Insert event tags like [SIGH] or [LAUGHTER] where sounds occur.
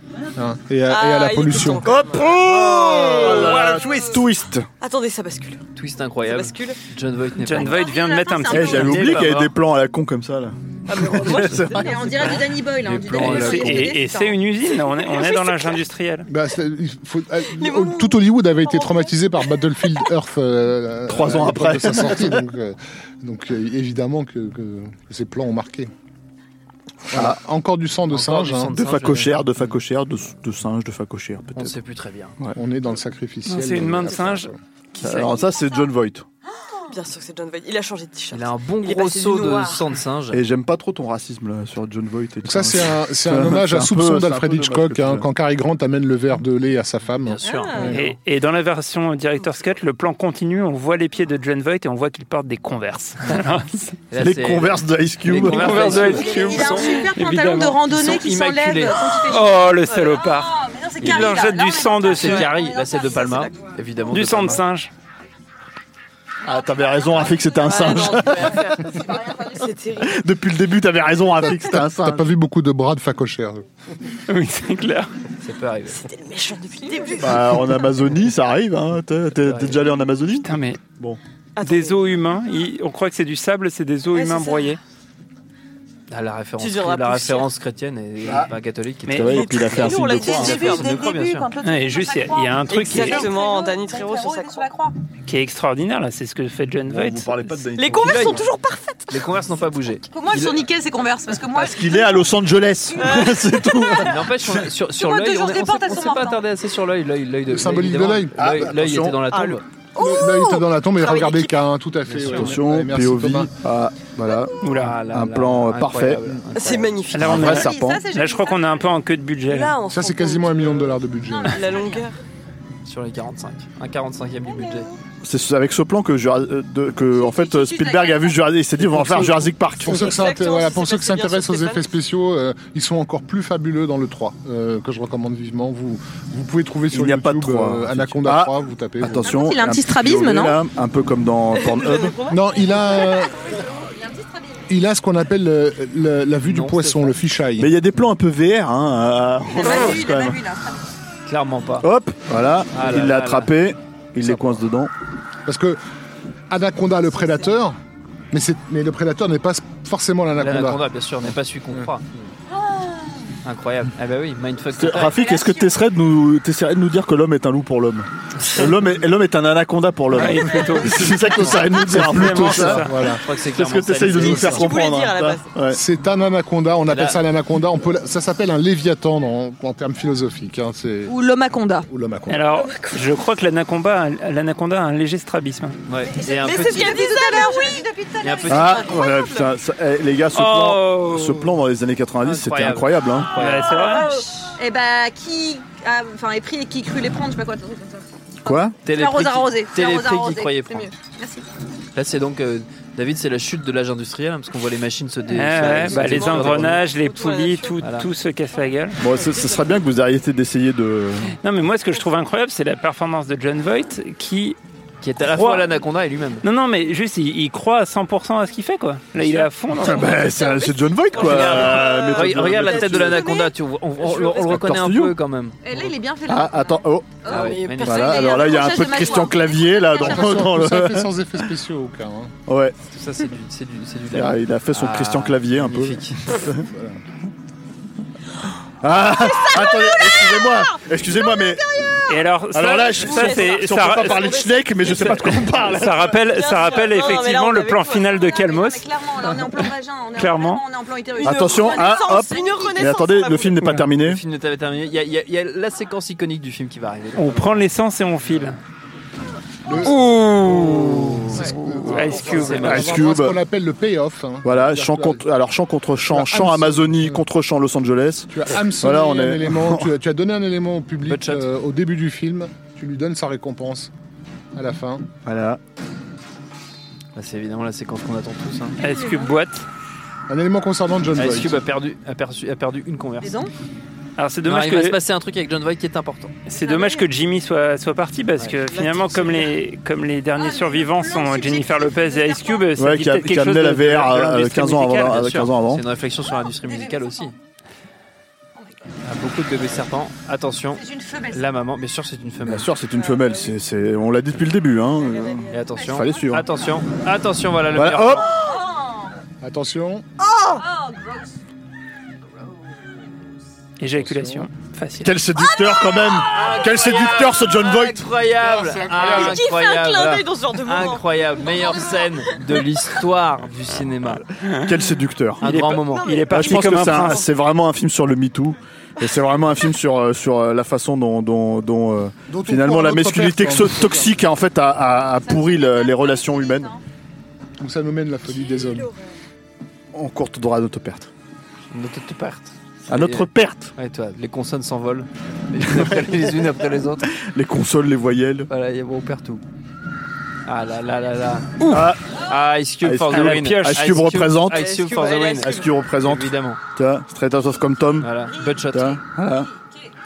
Hein, et, à, et à la Ah, il est pollution. content, quand même. Oh, Voilà, twist, twist. Attendez, ça bascule. Twist Ça incroyable. bascule. John Voight n'est John pas- Voight vient de mettre un petit. Eh, Eh, peu j'avais de oublié nez, qu'il y avait pas des plans à la con comme ça là. Ah, mais moi, je sais pas. Mais on dirait du Danny Boyle. Hein, Les du plans, Danny là, Boyle. c'est- Et, et c'est une usine, on est, on est dans l'âge industriel. Bah, c'est- il faut- euh, Les oh, moments- tout Hollywood avait été traumatisé par [LAUGHS] Battlefield Earth euh, Trois à ans l'époque après. de sa sortie. donc euh, donc, euh, évidemment que, que- que ces plans ont marqué. Voilà, encore du sang de Encore singe. du sang hein. de De singe, facochère, de facochère, de, de singe, de facochère On ne peut-être. sait plus très bien. On est dans le sacrificiel. C'est une main de Euh, singe. Alors ça c'est John Voight. Bien sûr que c'est John Voight. Il a changé de t-shirt. Il a un bon Il est gros passé du saut de noir. sang de singe. Et j'aime pas trop ton racisme là sur John Voight. et tout Donc ça, c'est un, c'est un C'est hommage un à peu- soupçon c'est un peu d'Alfred dommage Hitchcock que tu hein, l'aies. quand Cary Grant amène le verre de lait à sa femme. Bien sûr. Ah. Et, et dans la version Director's Cut, le plan continue, on voit les pieds de John Voight et on voit qu'il porte des converses. Et là, Les c'est- converses d'Ice Les Cube. Converse Converse Ice Ice Cube. Cube. Il a un super pantalon Évidemment. de Ils randonnée sont qui immaculés. s'enlève quand il fait chaud. Oh, le salopard Ah, mais non, c'est Il Carrie, leur là. jette Là, du on est sang dans- dessus. C'est Carrie, on est Ah, dans là c'est ça, De ça, Palma, c'est la- évidemment. Du De sang de Palma. singe. Ah t'avais raison Rafik c'était un Ah, singe. non, tu peux rien faire. [LAUGHS] Tu peux rien faire. C'est terrible. Depuis le début t'avais raison Rafik c'était un T'as singe. pas vu beaucoup de bras de facochère. Oui, c'est clair. Ça peut arriver. C'était le méchant depuis le début. Bah, en Amazonie ça arrive. Hein. T'es t'es- t'es déjà allé en Amazonie Putain, mais Attendez. des os humains, il- on croit que c'est du sable, c'est des os Ah, Ouais, humains c'est ça. broyés. Ah, la référence, Tu diras la plus référence chrétienne et Ah. pas catholique. qui est Mais- C'est très- vrai, et puis il a fait un Nous, signe on l'a de dit croix. Dès dès le le début, début, bien sûr. quand l'autre Ouais, et juste, il y a- il y a un truc qui est- Exactement, Danny Trejo sur sa croix. qui est extraordinaire là. C'est ce que fait John Voight. Les converses sont toujours parfaites. Les converses n'ont pas bougé. Comment elles sont niquées ces converses Parce que moi, Parce qu'il est à Los Angeles. [LAUGHS] c'est tout. N'empêche, on est sur, sur Moi, deux l'œil, on jours, je les porte, ne elles s'est sont pas mortes, attardé assez sur l'œil. L'œil, l'œil de Le symbolique de évidemment, l'œil. Ah, bah, L'œil était attention. dans la Ah, tombe. Oh Là, il était dans la tombe et Travail regardez d'équipe. K1, tout à fait. ouais. Ouais, Attention, merci, POV. Thomas. Ah, voilà. Oula, un plan euh, parfait. C'est magnifique. Là, on vrai est- serpent. Ah Ça, c'est là, je crois qu'on est un peu en queue de budget. là. Là, Ah, on se Ça, c'est rend quasiment un million de dollars de budget. compte. La longueur. Sur les 45. Un 45e du budget. C'est avec ce plan que, Jura- euh, de- que en fait, qui- euh, qui- Spielberg a vu Jurassic. Il s'est dit, on va euh, en faire Jurassic Park. Pour ceux, que ça Exactement, inté- voilà, c'est pour ceux qui passé bien s'intéressent sur aux Stéphane. effets spéciaux, euh, ils sont encore plus fabuleux dans le 3, euh, que je recommande vivement. Vous, vous pouvez trouver sur Il n'y a YouTube pas de 3, euh, hein. Anaconda Ah, 3, vous tapez. vous- Attention. Il a un petit petit strabisme, POV, non là, Un peu comme dans [LAUGHS] Pornhub. Non, il a, Ah euh, il a ce qu'on appelle euh, le- la vue Non, du poisson, le fisheye. Mais il y a des plans un peu VR. Hein, à- pas vu, il quand a même. pas vu, là. Clairement pas. Hop, voilà. Ah là il là l'a attrapé. Il les coince dedans. Parce que Anaconda, le prédateur, mais, c'est- mais le prédateur n'est pas forcément l'anaconda. L'anaconda, bien sûr, n'est pas celui qu'on croit. Incroyable. Ah bah oui, mindfuck. C'est- total. Rafik, est-ce que tu essaierais de nous, t'essaierais de nous dire que l'homme est un loup pour l'homme Et L'homme est, et l'homme est un anaconda pour l'homme. Ouais, plutôt. [LAUGHS] C'est ça que ça nous dire. Vraiment, c'est ça. Voilà. Je crois que c'est C'est ce clairement que tu essayes de ça, nous l'idée. faire ce qu'il voulait comprendre. dire à la hein, ça. Ouais. C'est un anaconda, on appelle Là- ça l'anaconda, on peut, la- ça s'appelle un léviathan dans- en termes philosophiques. hein, c'est Ou l'omaconda. ou l'homme anaconda. Alors, je crois que l'anaconda, a- l'anaconda a un léger strabisme. Ouais. Et un Mais c'est ce petit. qu'elle dit tout à l'heure, oui et un petit- Ah, ouais, putain, ça- eh, les gars, ce, Oh. plan, ce plan dans les années 90, c'était Incroyable. incroyable. Hein. Ouais, c'est vrai. Et bah, qui a- enfin, est pris et qui crut les prendre, je sais pas quoi. Quoi La rose arrosée. Téléprix La rose qui arrosée. croyait C'est prendre. mieux. Merci. Là, c'est donc. euh, David, c'est la chute de l'âge industriel, hein, parce qu'on voit les machines se dé. Ouais, Ah, se- ouais, se- bah, se- les se- engrenages, les Autour de la poulies, nature. tout, Voilà. tout se casse la gueule. Bon, ce, ce serait bien que vous arrêtiez d'essayer de. Non, mais moi, ce que je trouve incroyable, c'est la performance de John Voight qui. Qui est à la Croix. fois l'anaconda et lui-même. Non, non, mais juste, il, il croit à 100% à ce qu'il fait, quoi. Là, il est à fond. dans- Ah bah, c'est c'est John Voight, quoi. Regarde, Euh, méthode- Regarde, regarde la méthode- tête de l'anaconda, tu vois, on, on- on- on le reconnaît un Tortillou. peu quand même. Et Eh, là, il est bien fait. Ah, là. attends, oh, Ah oui, mais magnifique. voilà. il y a Alors un là, il y a un accrochage peu de de Christian mâchoire. Clavier, là, dans, Tout Tout ça- dans tout le. ça fait sans effets spéciaux aucun. hein. Ouais, Tout ça, c'est du, c'est du, c'est du il a, il a fait son Ah, Christian Clavier un peu. magnifique. Ah, attendez, excusez-moi, excusez-moi, mais Et alors, ça, alors là, je, ça, c'est. si on ça peut ra- pas parler de Schneck, mais je sais pas de quoi [LAUGHS] on parle. ça rappelle, Bien ça sûr. rappelle Non, non, mais là, effectivement on est le avec plan toi. final de Non, Ah, mais Calmos. Clairement, là, on est en plan vagin. on est en- Clairement. On est en plan utérus. Attention, ah, hop. renaissance, une renaissance. Mais attendez, là, le vous- film n'est pas terminé. Le film ne t'avait terminé. Il y, a- il y a- il y a la séquence iconique du film qui va arriver. On prend l'essence et on file. Le- Ouh C'est ce que- Ice Cube. C'est On va mal. Ice voir ce Cube. qu'on appelle le payoff. hein. Voilà, C'est-à-dire champ que contre, alors champ contre champ, la champ Amazon- Amazonie contre champ Los Angeles. Tu as hameçonné Voilà, on un est- [LAUGHS] élément, tu, as, tu as donné un élément au Bonne public shot. euh, au début du film, tu lui donnes sa récompense à la fin. Voilà. Bah, c'est évidemment la séquence qu'on attend tous. hein. Ice Cube boîte. Un élément concernant John Ice Cube Voight. a perdu, a, perçu- a perdu une converse. Dis donc. Alors c'est Non, dommage il va se que passer un truc avec John Voight qui est important. c'est dommage que Jimmy soit soit parti parce que finalement comme les comme les Ah, derniers survivants le sont plan Jennifer Lopez subjectif et de Ice Cube, ça Ouais, dit qui, a, peut-être qui quelque chose amenait la de- de- VR de à l'industrie 15 ans musicale, avant. bien à sûr. 15 ans avant. C'est une réflexion sur l'industrie musicale aussi. Ah, beaucoup de bébés serpents. Attention, C'est une femelle. la maman, bien sûr, c'est une femelle. Bien sûr, c'est une femelle. c'est- c'est- on l'a dit depuis le début. Hein. Et attention, Fallait suivre. attention, attention, voilà le Voilà, meilleur hop. plan. Attention, Oh, gross. Éjaculation facile. Quel séducteur quand même. Ah Quel séducteur ce John Voight. Incroyable, Mais Qui fait un clin Voilà. d'œil dans ce genre de moment Incroyable, meilleure scène de l'histoire du cinéma. Quel séducteur. Un Ah. Il est grand pas- moment. Il est parti je pense comme que un c'est un- prince. c'est vraiment un film sur le MeToo. Et c'est vraiment un film sur, euh, sur euh, la façon dont, dont, dont, euh, Dont on finalement prend la notre masculinité perte, hein. so- toxique en fait a, a- a pourri le- les relations humaines. où ça nous mène la folie des hommes. On court tout droit à notre perte. Notre toute perte. À notre perte. Ouais, toi, les consonnes s'envolent, les unes, après, les unes après les autres. Les consoles, les voyelles. Voilà, y a- on perd tout. Ah là là là là. Ah, Ah, Ice Cube Ice for the Cube. win. Ice Cube représente. Ice Cube for the win. Est-ce qu'il représente Évidemment. Tiens, Straight Out of Compton. Voilà, butt shot. Tiens, voilà.